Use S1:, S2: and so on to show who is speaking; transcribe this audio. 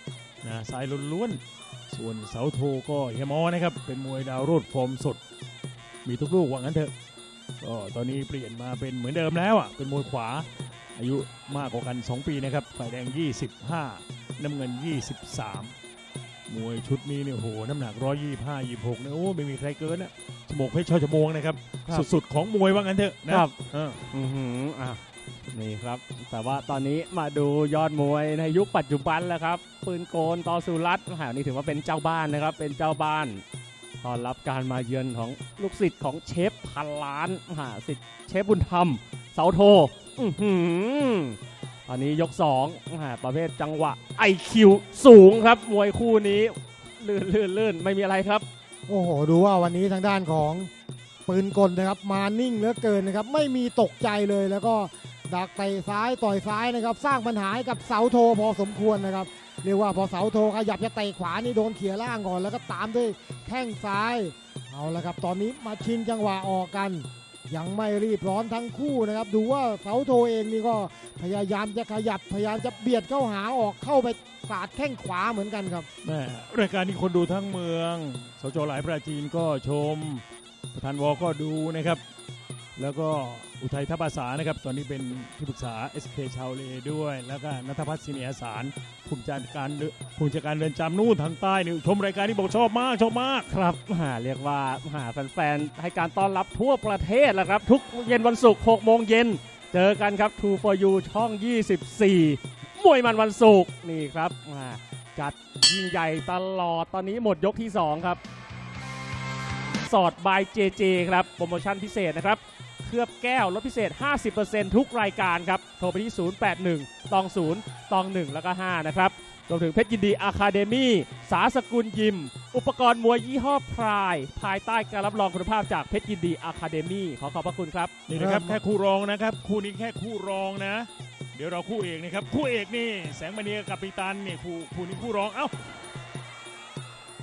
S1: นะซ้ายล้วนๆส่วนเสาโทก็เฮมอนะครับเป็นมวยดาวรุ่ฟอร์มสด มีทุกลูกว่างั้นเถอะ ก็ตอนนี้เปลี่ยนมาเป็นเหมือนเดิมแล้วอะเป็นมวยขวา อายุมากกว่ากัน 2 ปีนะครับฝ่ายแดง 25 น้ำเงิน 23 มวยชุดนี้เนี่ยโอ้โหน้ำหนัก 125 26เนี่ยโอ้ไม่มีใครเกินนะชั่วโมงเพชรชอชั่วโมงนะครับ
S2: ครับ
S1: สุดๆของมวยว่างั้นเถอะนะครับเออ
S2: อือหืออะนี่ครับ แต่ว่าตอนนี้มาดูยอดมวยในยุคปัจจุบันแล้วครับ ปืนโกนต่อสุรัตน์มหานี่ถือว่าเป็นเจ้าบ้านนะครับ เป็นเจ้าบ้าน ตอนรับการมาเยือนของลูกศิษย์ของเชฟพันล้านหาศิษย์เชฟบุญธรรม เสาโทอื้อหือตอนนี้ยกสองมหาประเภทจังหวะไอคิวสูงครับ มวยคู่นี้ลื่นลื่นลื่นไม่มีอะไรครับ
S3: โอ้โห ดูว่าวันนี้ทางด้านของปืนกลนะครับ มานิ่งเหลือเกินนะครับ ไม่มีตกใจเลยแล้วก็ ดักเตะซ้ายต่อยซ้ายนะครับ สร้างปัญหาให้กับเสาโทพอสมควรนะครับเรียกว่าพอเสาโทขยับจะเตะขวานี่โดนเขี่ยล่างก่อนแล้วก็ตามด้วยแข้งซ้าย เอาละครับ ตอนนี้มาชิงจังหวะออกกัน ยังไม่รีบร้อนทั้งคู่นะครับ ดูว่าเสาโทเองนี่ก็พยายามจะขยับพยายามจะเบียดเข้าหาออกเข้าไปสาดแข้งขวาเหมือนกันครับ
S1: แม่รายการนี้คนดูทั้งเมืองสจหลายปราจีนก็ชม ประธานวอก็ดูนะครับ แล้วก็อุทัยทัพอาสานะครับ ตอนนี้เป็นที่ปรึกษา SK ชาวเลด้วย แล้วก็นัทพัฒน์ศินียสารผู้จัดการผู้จัดการเรือนจำนู่นทางใต้นี่ชมรายการนี้บอกชอบมากชอบมาก
S2: ครับหาเรียกว่าหาแฟนๆให้การต้อนรับทั่วประเทศแหละครับ ทุกเย็นวันศุกร์6โมงเย็นเจอกันครับ True for You ช่อง 24 มวยมันวันศุกร์นี่ครับอ่าจัดยิ่งใหญ่ตลอดตอนนี้หมดยกที่ 2 ครับ สอดบายเจเจครับ โปรโมชั่นพิเศษนะครับ เคลือบแก้วลดพิเศษ 50%ทุกรายการครับ โทรไปที่ 081 ตอง 0 ตอง 1 แล้วก็ 5 นะครับรวมถึงเพชรยินดีอะคาเดมี่สาสกุลยิม อุปกรณ์มวยยี่ห้อพราย ภายใต้การรับรองคุณภาพจากเพชรยินดีอะคาเดมี่ขอขอบพระคุณครับ
S1: นี่นะครับ
S3: เริ่ม
S1: แค่คู่รองนะครับ คู่นี้แค่คู่รองนะ เดี๋ยวเราคู่เอกนะครับ คู่เอกนี่แสงมณีกับปิตันนี่คู่คู่นี้คู่รองเอ้า